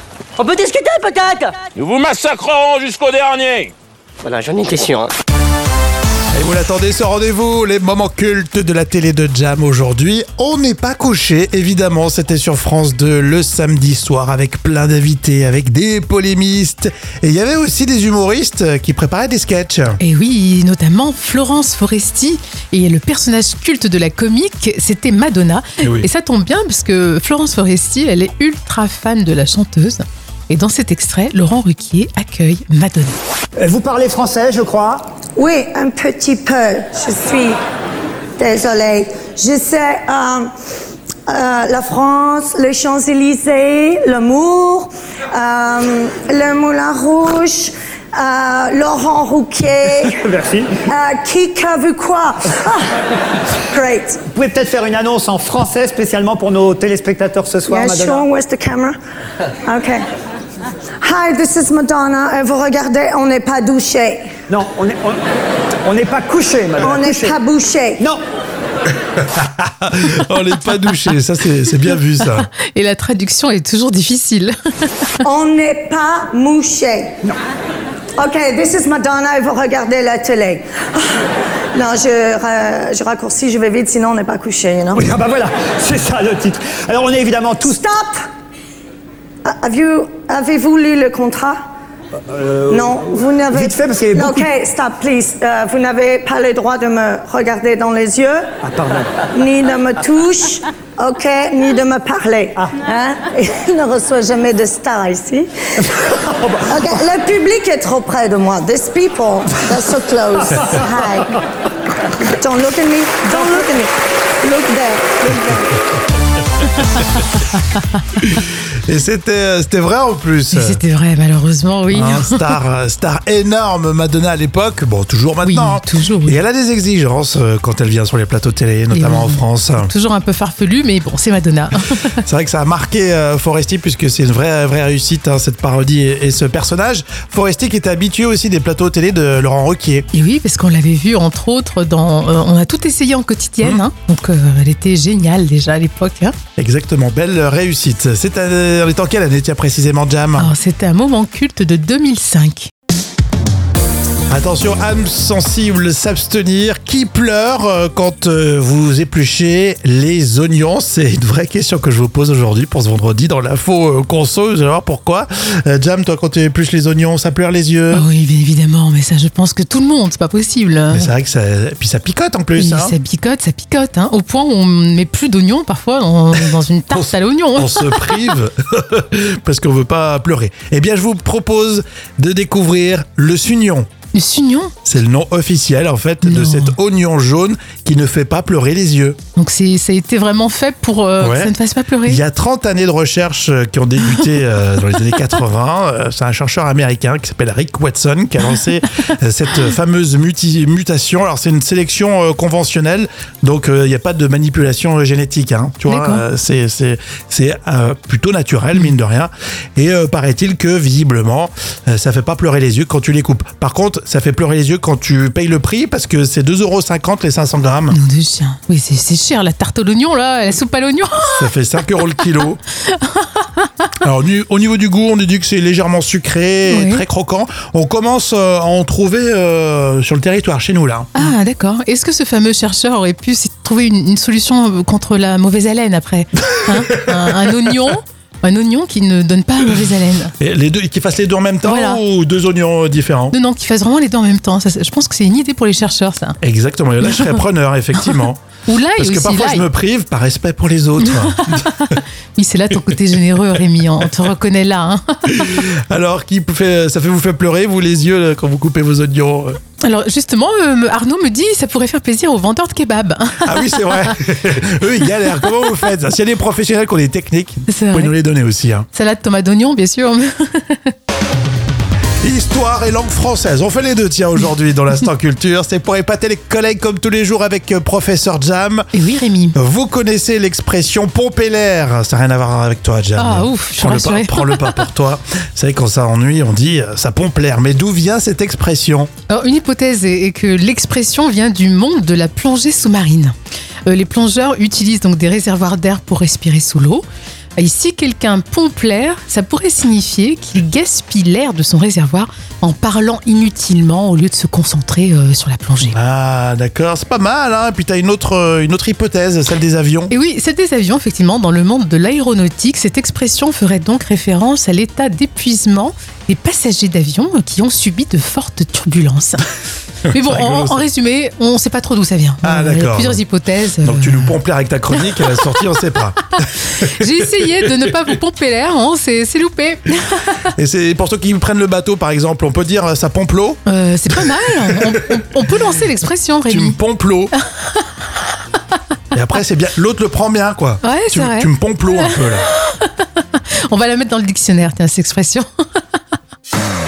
On peut discuter peut-être Nous vous massacrerons jusqu'au dernier. Voilà, j'en étais sûr. hein. Et vous l'attendez, ce rendez-vous, les moments cultes de la télé de Jam aujourd'hui. On n'est pas couché, évidemment, c'était sur France 2 le samedi soir avec plein d'invités, avec des polémistes. Et il y avait aussi des humoristes euh, qui préparaient des sketchs. Et Eh oui, notamment Florence Foresti. Et le personnage culte de la comique, c'était Madonna. Eh oui. Et ça tombe bien parce que Florence Foresti, elle est ultra fan de la chanteuse. Et dans cet extrait, Laurent Ruquier accueille Madonna. Euh, Vous parlez français, je crois Oui, un petit peu. Je suis désolée. Je sais euh, euh, la France, les Champs-Élysées, l'amour, euh, le Moulin Rouge, euh, Laurent Rouquier. Merci. Euh, qui a vu quoi Ah, Great. Vous pouvez peut-être faire une annonce en français spécialement pour nos téléspectateurs ce soir, Yeah, Madonna. sure. Where's the camera? Okay. Hi, this is Madonna. Euh, Vous regardez, on n'est pas douché. Non, on est- on- on n'est pas couché, Madonna. On n'est couché. pas bouché. Non, On n'est pas douché, ça c'est c'est bien vu ça. Et la traduction est toujours difficile. On n'est pas mouché. Non. OK, this is Madonna et vous regardez la télé. Ah, non, je, ra- je raccourcis, je vais vite, sinon on n'est pas couché, you know? Oui, ah bah voilà, c'est ça le titre. Alors on est évidemment tous. Stop! Ah, have you- Avez-vous lu le contrat? non, vous n'avez. Euh, vite fait, parce qu'il y avait beaucoup OK, stop, please. Euh, vous n'avez pas le droit de me regarder dans les yeux, Ah pardon. ni de me toucher, OK, ni de me parler. Hein? Il ne reçoit jamais de star ici. OK, le public est trop près de moi. These people, they're so close. Hi. Don't look at me. Don't look at me. Look there. Look there. Et c'était euh, c'était vrai en plus. Et c'était vrai, malheureusement, oui. Hein, star, euh, star énorme Madonna à l'époque, bon toujours maintenant. Oui, toujours, oui. Et elle a des exigences euh, quand elle vient sur les plateaux télé, Et notamment en oui. France. Toujours un peu farfelu, mais bon, c'est Madonna. C'est vrai que ça a marqué euh, Foresti puisque c'est une vraie vraie réussite hein, cette parodie et, et ce personnage. Foresti qui était habitué aussi des plateaux télé de Laurent Ruquier. Et oui, parce qu'on l'avait vu entre autres dans. euh, on a tout essayé en Mmh. quotidienne, hein. donc euh, elle était géniale déjà à l'époque. hein. Exactement, belle réussite. C'est euh, on est en quelle année tiens précisément Jam Alors, C'était un moment culte de 2005. Attention, âme sensible, s'abstenir. Qui pleure euh, quand euh, vous épluchez les oignons C'est une vraie question que je vous pose aujourd'hui pour ce vendredi dans l'info euh, conso. Vous allez voir pourquoi. Euh, Jam, toi, quand tu épluches les oignons, ça pleure les yeux. Ah oui, bien évidemment, mais ça, je pense que tout le monde, c'est pas possible. Mais c'est vrai que ça. et Puis ça picote en Oui, plus. hein. ça picote, ça picote, hein, au point où on met plus d'oignons parfois dans, dans une tarte à l'oignon. hein. On se prive parce qu'on veut pas pleurer. Eh bien, je vous propose de découvrir le sugnon. Le sugnon, C'est le nom officiel en fait de Non. cet oignon jaune qui ne fait pas pleurer les yeux. donc c'est- ça a été vraiment fait pour euh, Ouais. que ça ne fasse pas pleurer. Il y a 30 années de recherche euh, qui ont débuté euh, dans les années 80. Euh, C'est un chercheur américain qui s'appelle Rick Watson qui a lancé euh, cette euh, fameuse muti- mutation. Alors c'est une sélection euh, conventionnelle, donc euh, il n'y a pas de manipulation euh, génétique. hein. tu vois, D'accord. euh, c'est c'est- c'est, euh, plutôt naturel mine de rien. Et euh, paraît-il que visiblement euh, ça fait pas pleurer les yeux quand tu les coupes. Par contre, ça fait pleurer les yeux quand tu payes le prix parce que c'est 2,50€ les 500 grammes. Nom de chien. Oui, c'est- c'est cher, la tarte à l'oignon, là, la soupe à l'oignon. Ça fait 5 euros le kilo. Alors, nu- au niveau du goût, on nous dit que c'est légèrement sucré, et Oui. très croquant. On commence euh, à en trouver euh, sur le territoire chez nous, là. Ah, d'accord. Est-ce que ce fameux chercheur aurait pu s'y trouver une, une solution euh, contre la mauvaise haleine après Hein un, un oignon un oignon qui ne donne pas la mauvaise haleine. Et les deux, qu'ils fassent les deux en même temps Voilà. ou deux oignons euh, différents Non, non, qui fasse vraiment les deux en même temps. Ça, c'est- je pense que c'est une idée pour les chercheurs, ça. Exactement. Et là, je serais preneur, effectivement. Ou l'ail Parce aussi. que parfois, l'ail. je me prive par respect pour les autres. Oui, c'est là ton côté généreux, Rémi. On te reconnaît là. hein. Alors, qui fait, ça fait vous fait pleurer, vous, les yeux, là, quand vous coupez vos oignons Alors, justement, euh, Arnaud me dit ça pourrait faire plaisir aux vendeurs de kebab. Ah oui, c'est vrai. Eux, ils galèrent. Comment vous faites ça S'il y a des professionnels qui ont des techniques, vous C'est pouvez vrai. nous les donner aussi. hein. Salade tomate d'oignon, bien sûr. Histoire et langue française. On fait les deux, tiens, aujourd'hui dans l'instant culture. C'est pour épater les collègues comme tous les jours avec euh, Professeur Jam. Et Eh oui, Rémi. Vous connaissez l'expression pomper l'air. Ça n'a rien à voir avec toi, Jam. Ah, ouf, je suis prends le, pas, rassurée. prends le pas pour toi. Vous savez, quand ça ennuie, on dit euh, ça pompe l'air. Mais d'où vient cette expression Alors, une hypothèse est est que l'expression vient du monde de la plongée sous-marine. Euh, les plongeurs utilisent donc des réservoirs d'air pour respirer sous l'eau. Et si quelqu'un pompe l'air, ça pourrait signifier qu'il gaspille l'air de son réservoir en parlant inutilement au lieu de se concentrer euh, sur la plongée. Ah, d'accord, c'est pas mal. Hein. Puis t'as une autre, euh, une autre hypothèse, celle des avions. Et oui, c'est des avions, effectivement, dans le monde de l'aéronautique. Cette expression ferait donc référence à l'état d'épuisement des passagers d'avions qui ont subi de fortes turbulences. Mais bon, C'est rigolo, en, ça. en résumé, on ne sait pas trop d'où ça vient. Ah, Euh, il y a d'accord. plusieurs hypothèses. Donc tu nous pompes l'air avec ta chronique, à la sortie, on sait pas. J'ai essayé de ne pas vous pomper l'air, hein, c'est c'est loupé. Et c'est pour ceux qui prennent le bateau, par exemple, on peut dire euh, ça pompe l'eau Euh, c'est pas mal. On, on- on peut lancer l'expression, Tu me Rémi. pompes l'eau. Et après, c'est bien. L'autre le prend bien, quoi. Ouais, tu, c'est vrai. tu me pompes l'eau un peu, là. On va la mettre dans le dictionnaire, tiens, cette expression.